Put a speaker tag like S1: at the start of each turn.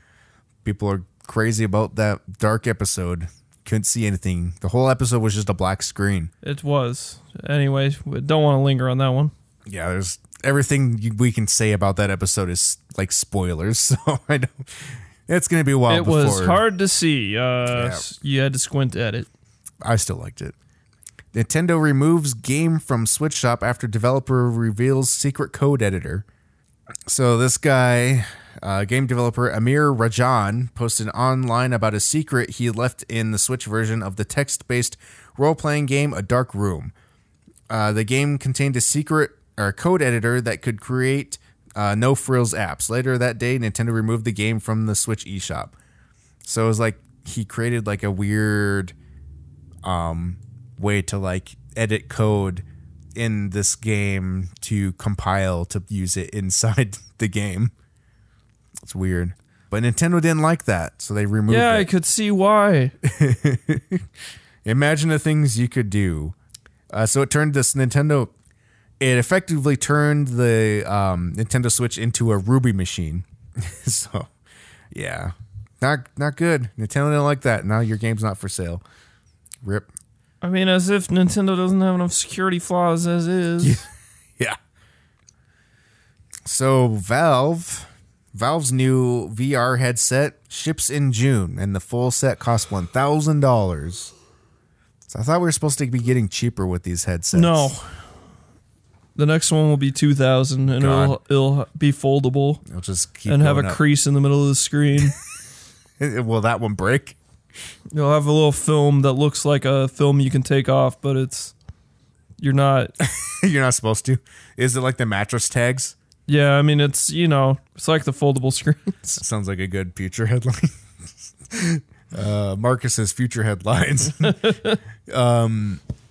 S1: People are crazy about that dark episode. Couldn't see anything. The whole episode was just a black screen.
S2: It was. Anyway, we don't want to linger on that one.
S1: Yeah, there's everything you- we can say about that episode is like spoilers. So I don't. It's gonna be a while
S2: it
S1: before.
S2: was hard to see. Uh,
S1: Yeah.
S2: s- You had to squint at it.
S1: I still liked it. Nintendo removes game from Switch Shop after developer reveals secret code editor. So this guy, uh, game developer Amir Rajan, posted online about a secret he left in the Switch version of the text-based role-playing game A Dark Room. Uh, the game contained a secret or code editor that could create uh, no frills apps. Later that day, Nintendo removed the game from the Switch eShop. So it was like he created like a weird um, way to like edit code in this game to compile to use it inside the game. It's weird. But Nintendo didn't like that, so they removed
S2: Yeah, I
S1: it.
S2: could see why.
S1: Imagine the things you could do. Uh, so it turned this Nintendo, it effectively turned the um, Nintendo Switch into a Ruby machine. so, yeah, not not good. Nintendo didn't like that. Now your game's not for sale. Rip.
S2: I mean, as if Nintendo doesn't have enough security flaws as is.
S1: Yeah. So Valve, Valve's new VR headset ships in June, and the full set costs one thousand dollars. So I thought we were supposed to be getting cheaper with these headsets.
S2: No. The next one will be 2000 and
S1: God.
S2: it'll, it'll be foldable
S1: it'll just keep
S2: and have a
S1: going up.
S2: crease in the middle of the screen.
S1: Will that one break?
S2: You'll have a little film that looks like a film you can take off, but it's you're not.
S1: You're not supposed to. Is it like the mattress tags?
S2: Yeah, I mean it's you know it's like the foldable screens.
S1: Sounds like a good future headline. uh, Marcus's future headlines. um,